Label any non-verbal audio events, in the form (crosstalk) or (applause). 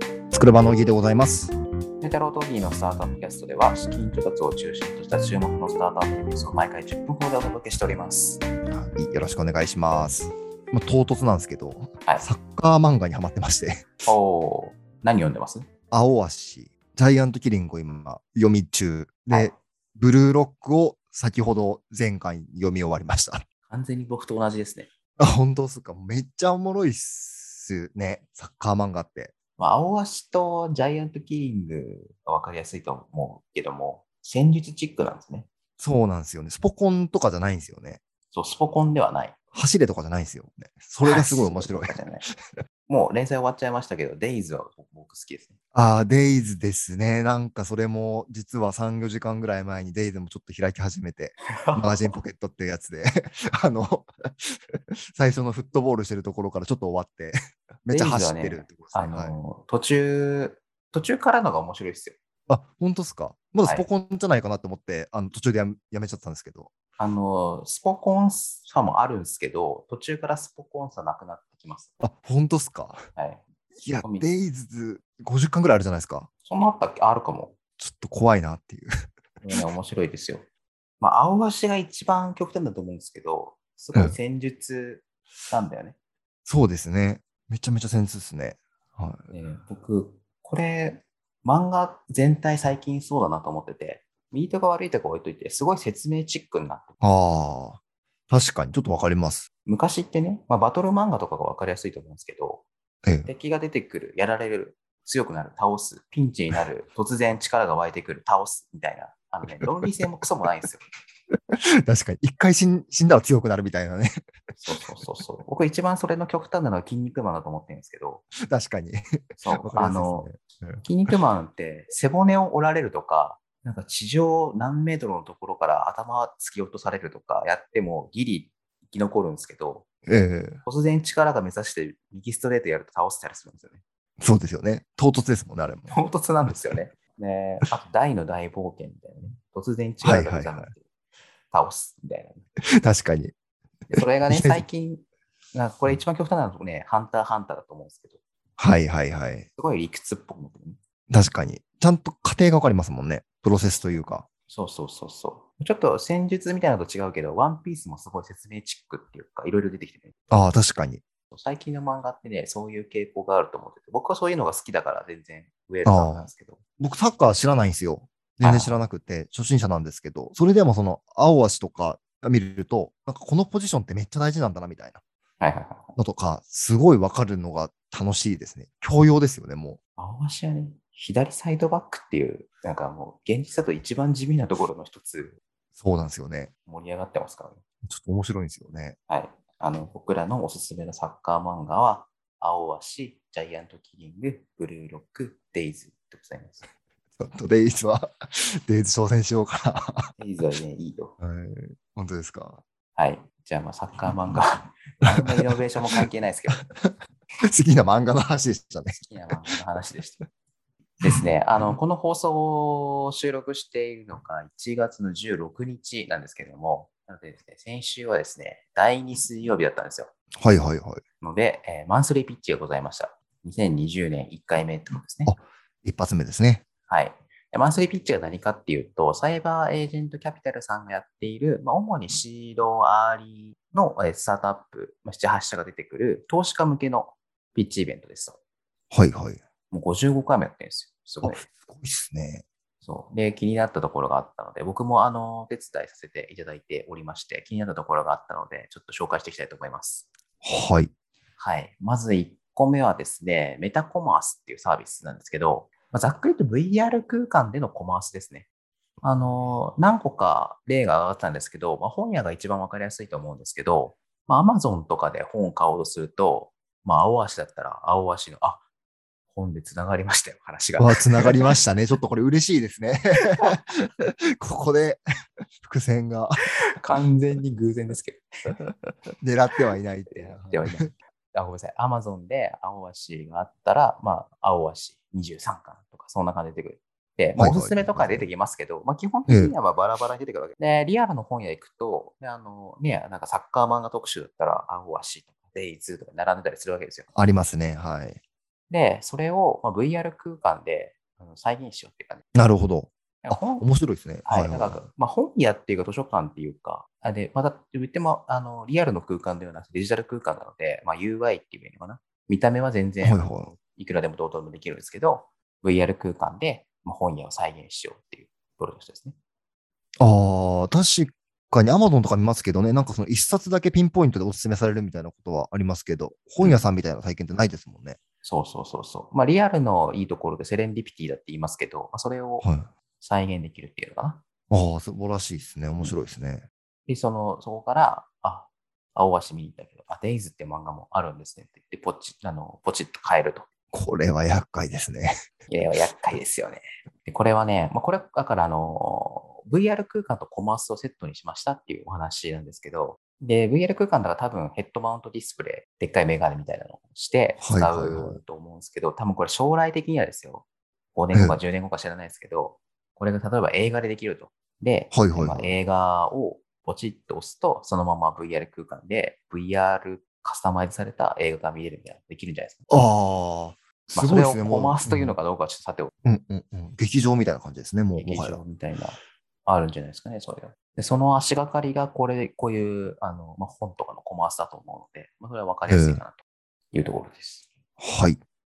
つくるばのぎでございます。ペータローとギーのスタートアップキャストでは、資金調達を中心とした注目のスタートアップニュースを毎回10分ほどでお届けしております。はいよろしくお願いします。まあ、唐突なんですけど、はいサッカー漫画にハマってまして、 (laughs) おおー、何読んでます青足、ジャイアントキリングを今読み中で、はいブルーロックを先ほど前回読み終わりました。 (laughs) 完全に僕と同じですね。あ、本当ですか。めっちゃおもろいっすね。サッカー漫画って。まあ、青足とジャイアントキリングが分かりやすいと思うけども、戦術チックなんですね。そうなんですよね。スポコンとかじゃないんですよね。そう、スポコンではない。走れとかじゃないんですよ、ね。それがすごい面白い。はそういうことじゃないもう連載終わっちゃいましたけど、デイズは僕好きです (laughs) ね。 (laughs) ああ、デイズですね。なんかそれも実は3、4時間ぐらい前にデイズもちょっと開き始めて、マガジンポケットっていうやつで、 (laughs) あの、最初のフットボールしてるところからちょっと終わって、 (laughs) めっちゃ走ってるってことですあね。の、はい、途中、途中からのが面白いですよ。あ、本当ですか。まだはスいポコンじゃないかなと思って、あの途中でやめやめちゃったんですけど。あの、スポコン差もあるんですけど、途中からスポコン差なくなってきます。あ、本当ですか。はい。いやごめ、んデイズ50巻ぐらいあるじゃないですか。そのあったっけあるかも。ちょっと怖いなっていう。 (laughs) これね、面白いですよ。まあ、青足が一番極端だと思うんですけど、すごい戦術なんだよね。そうですね。めちゃめちゃセンスですね。はね僕、これ、漫画全体最近そうだなと思ってて、ミートが悪いとか置いといて、すごい説明チックになってい、ああ、確かにちょっとわかります。 (laughs) 昔ってね、まあ、バトル漫画とかが分かりやすいと思うんですけど、ええ、敵が出てくる、やられる、強くなる、倒す、ピンチにな (laughs) る、突然力が湧いてくる、倒すみたいな、あのね、論理性もクソもないんですよ。確かに、一回死ん死んだら強くなるみたいなね。 (laughs) そうそうそうそう。僕一番それの極端なのは筋肉マンだと思ってるんですけど、確かに。そうわ、かりあやすいですのね、筋肉マンって背骨を折られるとか、なんか地上何メートルのところから頭突き落とされるとかやってもギリ生き残るんですけど、ええ突然力が目指して右ストレートやると倒せたりするんですよね。そうですよね。唐突ですもんね、あれも。唐突なんです (laughs) よね。ねあと、大の大冒険みたいなね。突然力が目覚めて倒すみたいなね、確かに。でそれがね、いやいや最近、なんかこれ一番極端なのはね、ハンターハンターだと思うんですけど、はいはいはい。すごい理屈っぽくなってね。確かに。ちゃんと過程がわかりますもんね。プロセスというか。そうそうそうそう。ちょっと戦術みたいなのと違うけど、ワンピースもすごい説明チックっていうか、いろいろ出てきてね。ああ、確かに。最近の漫画ってね、そういう傾向があると思ってて、僕はそういうのが好きだから全然ウェルカムなんですけど。僕、サッカー知らないんですよ。全然知らなくて、初心者なんですけど、それでもその、青足とか見ると、なんかこのポジションってめっちゃ大事なんだな、みたいなはいはいはい。のとか、すごいわかるのが楽しいですね。教養ですよね、も青足はね、左サイドバックっていう、なんかもう、現実だと一番地味なところの一つ、う。そうなんですよね。盛り上がってますからね。ちょっと面白いんですよね。はい。あの、僕らのおすすめのサッカー漫画は、青足、ジャイアントキリング、ブルーロック、デイズでございます。ちょっとデイズは、 (laughs) デイズ挑戦しようかデイズはね、いいよ。な。はい本当ですか。 (laughs) はい。じゃあ、まあ、サッカー漫画、漫画イノベーションも関係ないですけど、好好きな漫画の話でしたね。きな漫画の話でした。ですね。あの、この放送を収録しているのが1月の16日なんですけれども、なのでですね、先週はですね、第2水曜日だったんですよ。はいはいはい。ので、えーマンスリーピッチがございました。2020年1回目ってことですね。一発目ですね。はい。でマンスリーピッチが何かっていうと、サイバーエージェントキャピタルさんがやっている、まあ、主にシード、アーリーのえースタートアップ、まあ、7、8社が出てくる投資家向けのピッチイベントですと。はいはい。もう55回もやってるんですよ。すごいあ、。すごいっすね。そう。で、気になったところがあったので、僕もあの、お手伝いさせていただいておりまして、気になったところがあったので、ちょっと紹介していきたいと思います。はい。はい。まず1個目はですね、メタコマースっていうサービスなんですけど、まあ、ざっくりと VR 空間でのコマースですね。あのー、何個か例が上がったんですけど、まあ、本屋が一番わかりやすいと思うんですけど、まあ、Amazon とかで本を買おうとすると、まあ、青足だったら、青足の、あ、本でつながりましたよ、話が。わ、つながり (laughs) ましたね。ちょっとこれ嬉しいですね。 (laughs) ここで、 (laughs) 伏線が (laughs) 完全に偶然ですけど。狙ってはいないっていやう。ってはいない。 (laughs) あごめんなさい。アマゾンで青足があったら、まあ、青足23巻とか、そんな感じで出てくる。で、まあはいはいおすすめとか出てきますけど、まあ、基本的にはまあバラバラに出てくるわけで、リアルの本屋行くと、であのね、なんかサッカー漫画特集だったら、青足とか、デイズとか並んでたりするわけですよ。ありますね。はい。で、それを、まあ、VR 空間であの再現しようっていうかね。なるほど。なんか、あ本面白いですね。はい、なんか、まあ、本屋っていうか図書館っていうか、あで、また言っても、あの、リアルの空間ではなくてデジタル空間なので、まあ、UI っていうのかな。見た目は全はい然はいくらでもどうとでもできるんですけど、VR 空間で、まあ、本屋を再現しようっていうプロジェクトですね。い。ああ、確かに Amazon とか見ますけどね、なんかその一冊だけピンポイントでお勧めされるみたいなことはありますけど、本屋さんみたいな体験ってないですもんね。そうそうそうそう。まあ、リアルのいいところでセレンディピティだって言いますけど、まあ、それをはい。再現できるっていうのかな。ああ、素晴らしいですね。面白いですね。で、その、そこから、あ、青足見に行ったけど、あ、デイズって漫画もあるんですねって言って、ポチあのポチッと変えると。これは厄介ですね。いや、厄介ですよね。でこれはね、まあ、これ、だから、あの、VR 空間とコマースをセットにしましたっていうお話なんですけど、で、VR 空間だから多分ヘッドマウントディスプレイ、でっかいメガネみたいなのをして使はいはいはうと思うんですけど、多分これ将来的にはですよ、5年後か10年後か知らないですけど、これが例えば映画でできると。で、はいはいはいまあ映画をポチッと押すと、そのまま VR 空間で VR カスタマイズされた映画が見れるみたいなのできるんじゃないですか。ああ、すまあ、そごいれでをすね。コマースというのかか。どうかはちょっとさておきうんうんうん。劇場みたいな感じですね、もうも劇はや場。みたいな、あるんじゃないですかね、そういうの。で、その足がかりが、これ、こういう、あの、まあ、本とかのコマースだと思うので、まあ、それは分かりやすいかなというところです。はい。